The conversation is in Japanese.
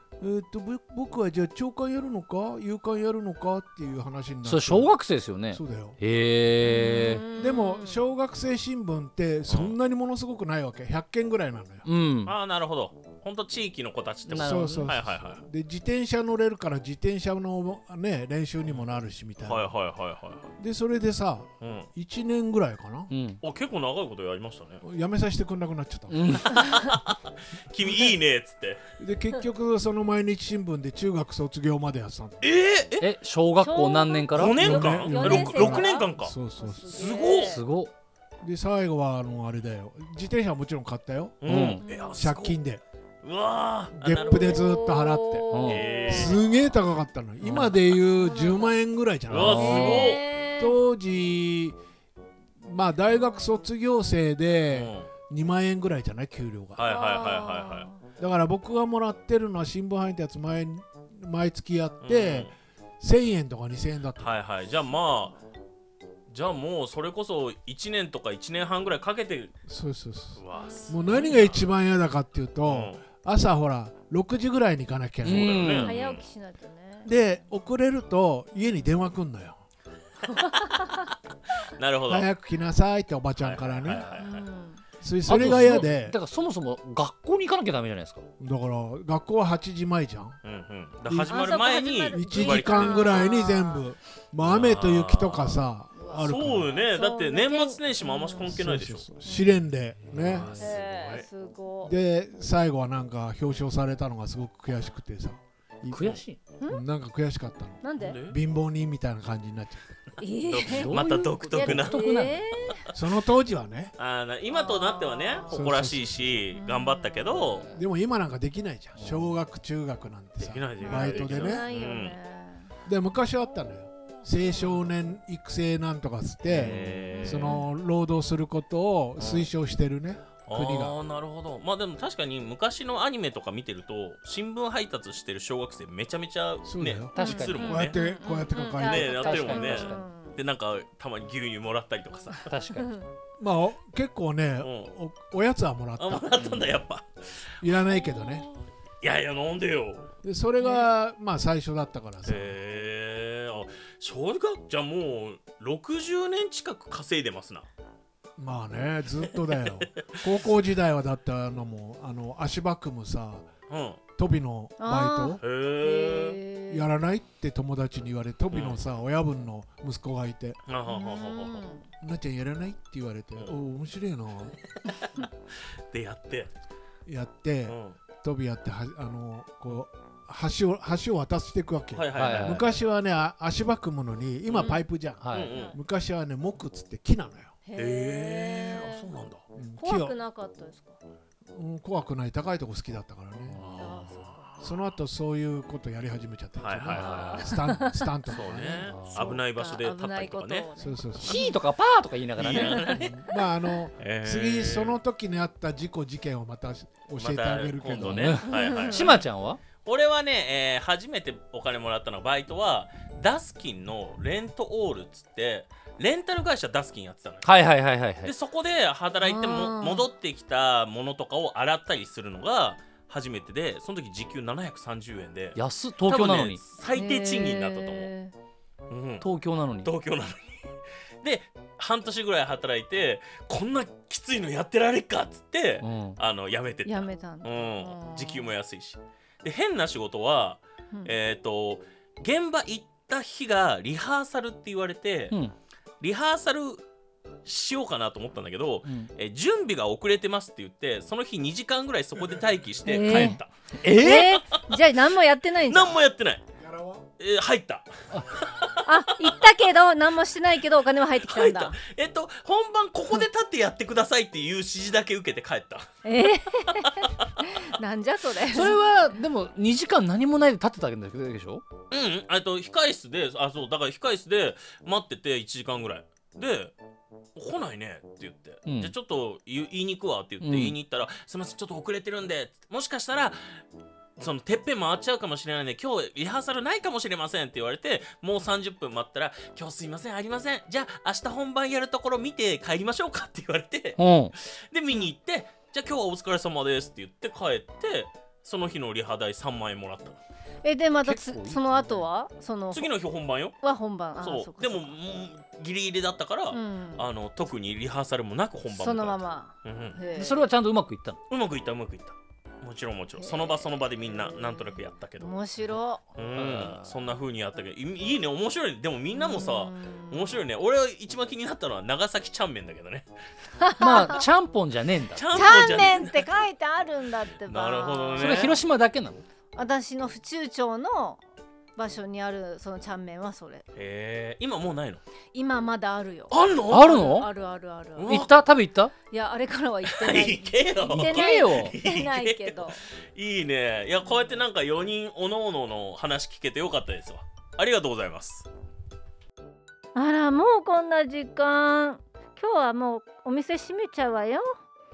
ーっとぶ僕はじゃあ長官やるのか夕刊やるのかっていう話になってそれ小学生ですよねそうだよへえうんでも小学生新聞ってそんなにものすごくないわけ100件ぐらいなのようんああなるほどほんと地域の子たちってことなるそほどうそうそうはいはいはで自転車乗れるから自転車の、ね、練習にもなるしみたいいな、はいはいはいはでそれでさいうん1年ぐらいかな、うんあ結構長いことやりましたねやめさせてくんなくなっちゃったの、うん君いいねっつってで結局その毎日新聞で中学卒業までやってたんだよえええ小学校何年から5年間四年六六年間かそうそうそうすごっすごっで最後はあのあれだよ自転車はもちろん買ったよううんんいや借金でうわーあゲなッるプほでずっと払ってうんえーすげえ高かったの今でいう10万円ぐらいじゃどうないわすごいへー当時まあ大学卒業生うんで2万円ぐらいじゃない給料がはいはいはいはいはいだから僕がもらってるのは新聞配達毎毎月やっうんて1000円とか2000円だったはいはいじゃあまあじゃあもうそれこそ1年とか1年半ぐらいかけてそうそうそううわすもごうい何が一番嫌だかっていううとん朝ほら6時ぐらいに行かなきゃいけないねうん早起きしないとね。で遅れると家に電話くんのよなるほど早く来なさいっておばちゃんからはいはねいはういはいんそれそれが嫌でだからそもそも学校に行かなきゃダメじゃないですかだから学校は8時前じゃんうんうんだから始まる前にあそうか始まる1時間ぐらいに全部まあ雨と雪とかさあーあるからそうよねだって年末年始もあんまし関係ないでしょそうそうそう試練でねあーへーすすごい。で最後はなんか表彰されたのがすごく悔しくてさ悔しいなんか悔しかったのなんでごい？ね貧乏人みたいな感じになっちゃえーどういうまた独特な独特なのえったその当時はねあーな今となってはねそうそうそう誇らしいし頑張ったけどでも今なんかできないじゃん小学中学なんてでさきないできーなバいイトでできねないよねで昔はあったのよ青少年育成なんとかつってへーその労働することを推奨してるね国がああなるほどまあでも確かに昔のアニメとか見てると新聞配達してる小学生めちゃめちゃそうだねよ確か映にるこもうんやねってこうやって抱えてねやってるもんね確かにでなんかたまに牛乳もらったりとかさ確かにまあお結構ねうおおやつはもらっあもたらったんだやっぱいらないけどねいやいや飲んでよでそれがまあ最初だったからさへえあ小学じゃあもう60年近く稼いでますなまあねずっと だよ高校時代はだってあのもうあの足場組むさうんへ飛びのバイえトえやらないって友達に言われ飛びのさ、親分の息子がいてははははは「なっちゃんやらない?」って言われて「うんおお面白いな」でやってやっうてん飛びやってはあのこう橋を橋を渡していくわけ、はいはいはいははいい昔はねあ足ばくものに今うんパイプじゃん、はいうんうん昔はね木っつって木なのよ、へえあそうなんだうん木怖をくなかったですかうん怖くない高いとこ好きだったからねああーそうかその後そういうことやり始めちゃったんじゃないはいはいはいスタ ンスタントとそうかねあそうか危ない場所で立ったりとか危ねないことそをうそうそうヒーとかパーとか言いながらいいね。なまああのえー次その時にあった事故事件をまた教えてあげるまたけ今ど、度ね、はいはい、しまちゃんは俺はね、えー初めてお金もらったのバイトはダスキンのレントオールっつってレンタル会社ダスキンやってたのよ、はいはいはいはいはで。そこで働いてもあー戻ってきたものとかを洗ったりするのが初めてでその時時給730円で安っ東京な多の分ねに。最低賃金だったと思う、へうん、東京なのに。東京なのにで半年ぐらい働いてこんなきついのやってられっかっつって、うん。あの辞めてっーたやめたんだうんあー、時給も安いしで変な仕事はうんえっ、と現場行った日がリハーサルって言われて、うん。リハーサルしようかなと思ったんだけど、うんえー準備が遅れてますって言ってその日2時間ぐらいそこで待機してえー帰った、えーじゃあ何もやってないんじゃん何もやってない、えー入ったあ行ったけど何もしてないけどお金は入ってきた入んっただえっと本番ここで立ってやってくださいっていう指示だけ受けて帰ったえー なんじゃそれそれはでも2時間何もないで立ってたわけでしょうんうんえっと控室であそうだから控室で待ってて1時間ぐらいで来ないねって言って、うんじゃあちょっと言い言いに行くわって言って、うん言いに行ったらすみませんちょっと遅れてるんでもしかしたらそのてっぺん回っちゃうかもしれないんで今日リハーサルないかもしれませんって言われてもう30分待ったら今日すいませんありませんじゃあ明日本番やるところ見て帰りましょうかって言われてうん。で見に行ってじゃあ今日はお疲れ様ですって言って帰ってその日のリハ代3万円もらったのえでまたつ結構いいねその後はその次の日本番よは本番あーそうっかでもっかうんギリギリだったから、うんあの特にリハーサルもなく本番そのまま迎えた、うんうんへーそれはちゃんとうまくいったの。うまくいったうまくいったもちろんもちろんへーその場その場でみんななんとなくやったけど、面白うん、そんな風にやったけどいいいね面白いでもみんなもさ面い白いね俺一番気になったのは長崎ちゃんめんだけどねまあちゃんぽんじゃねえんだ。ちゃんチぽんャじゃンねメえンって書いてあるんだってばなるほどねそれは広島だけなの。私の府中町の場所にあるそのチャンメンはそれへー今もうないの今まだあるよあんのあるのあるあるあるあうるわ行った食べ行ったいやあれからは行ってないいけよ行って行なけいよ行ってないけどいいねいやこうやってなんか4人おのおのの話聞けてよかったですわありがとうございます あらもうこんな時間今日はもうお店閉めちゃうわよ